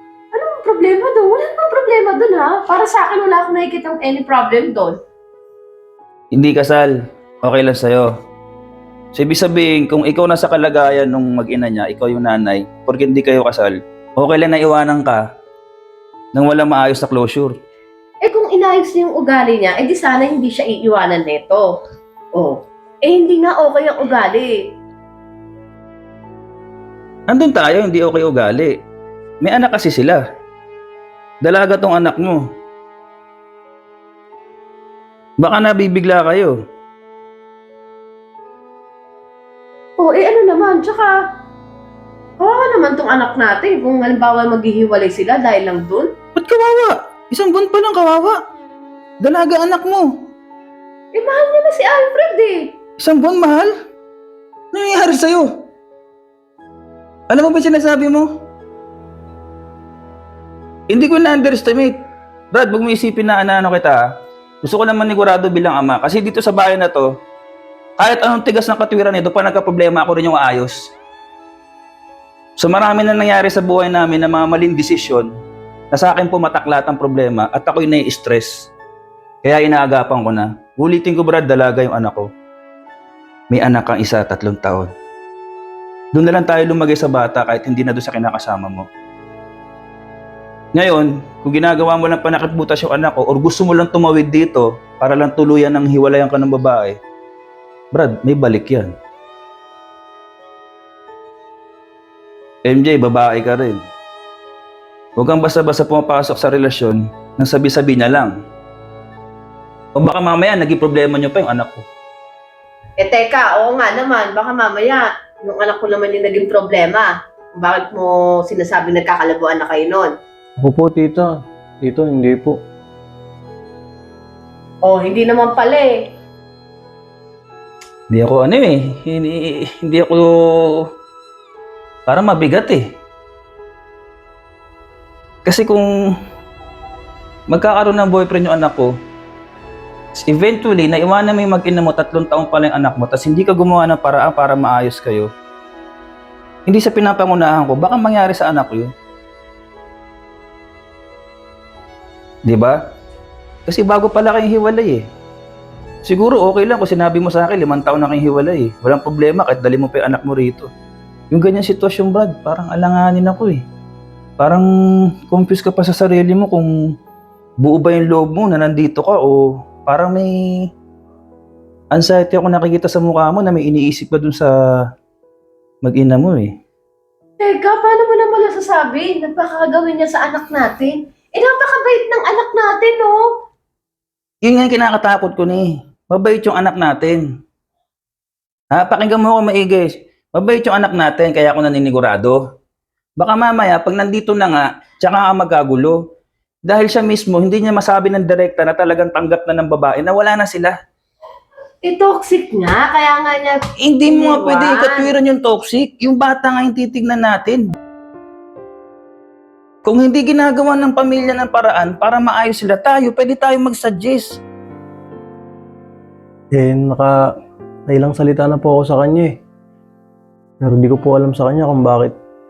Anong problema doon? Wala namang problema doon ha. Para sa akin, wala akong nakikita any problem doon. Hindi kasal, okay lang sa'yo. So, ibig sabihin, kung ikaw nasa kalagayan nung mag-ina niya, ikaw yung nanay, porque hindi kayo kasal, okay lang na iwanan ka nang walang maayos na closure. Eh kung inayos niya yung ugali niya, eh di sana hindi siya iiwanan nito. Oh. Eh hindi nga okay ang ugali. Andun tayo, hindi okay ugali. May anak kasi sila. Dalaga tong anak mo. Baka nabibigla kayo. Oh, eh ano naman, tsaka kawawa naman tong anak natin kung halimbawa maghihiwalay sila dahil lang dun. Ba't kawawa? Isang buwan pa lang kawawa. Dalaga anak mo. Eh mahal niya na si Alfred eh. Isang buwan mahal? Ano nangyayari sa'yo? Alam mo ba sinasabi mo? Hindi ko na-underestimate. Brad, huwag mo isipin na ano kita. ah. Gusto ko lang manigurado bilang ama. Kasi dito sa bahay na to, kahit anong tigas ng katwiran nito, pa nagka-problema ako rin yung ayos. So marami na nangyari sa buhay namin na mga maling desisyon na sa akin pumataklat ang problema at ako'y nai-stress. Kaya inaagapan ko na. Ulitin ko Brad, dalaga yung anak ko. May anak kang isa, tatlong taon. Doon na lang tayo lumagay sa bata kahit hindi na doon sa kinakasama mo. Ngayon, kung ginagawa mo lang panakitbutas yung anak ko or gusto mo lang tumawid dito para lang tuluyan ng hiwalayan ka ng babae, Brad, may balik yan. MJ, babae ka rin. Huwag kang basta-basta pumapasok sa relasyon nang sabi-sabi niya lang. O baka mamaya naging problema niyo pa yung anak ko. Eh teka, oo nga naman, baka mamaya yung anak ko naman yung naging problema. Bakit mo sinasabi nagkakalabuan na kayo nun? Ako po, tita. Tito, hindi po. Oh, hindi naman pala eh. Hindi ako ano eh, hindi, hindi ako parang mabigat eh. Kasi kung magkakaroon ng boyfriend yung anak ko, eventually, naiwanan mo yung mag-ina mo, tatlong taong pala yung anak mo, tapos hindi ka gumawa ng paraan para maayos kayo, hindi sa pinapangunahan ko, baka mangyari sa anak ko yun. Di ba? Kasi bago pala kayong hiwalay eh. Siguro okay lang kung sinabi mo sa akin, limang taon na kayong hiwalay eh. Walang problema kahit dali mo pa yung anak mo rito. Yung ganyan sitwasyon, Brad, parang alanganin ako eh. Parang confused ka pa sa sarili mo kung buo ba yung loob mo na nandito ka o parang may anxiety ako nakikita sa mukha mo na may iniisip ka dun sa mag-ina mo eh. Teka, paano mo naman nasasabi? Nagpakagawin niya sa anak natin. Eh, napakabait ng anak natin, oh. Yun nga yung kinakatakot ko ni. Mabait yung anak natin. Ha, pakinggan mo ako maigi. Mabait yung anak natin, kaya ako naninigurado. Baka mamaya, pag nandito na nga, tsaka ka magkagulo. Dahil siya mismo, hindi niya masabi ng direkta na talagang tanggap na ng babae na wala na sila. Eh, toxic nga. Kaya nga niya, Hindi mo nga pwede ikatwiran yung toxic. Yung bata nga yung titignan natin. Kung hindi ginagawa ng pamilya ng paraan para maayos sila tayo, pwede tayo mag-suggest. Eh, naka... Ilang salita na po ako sa kanya eh. Pero di ko po alam sa kanya kung bakit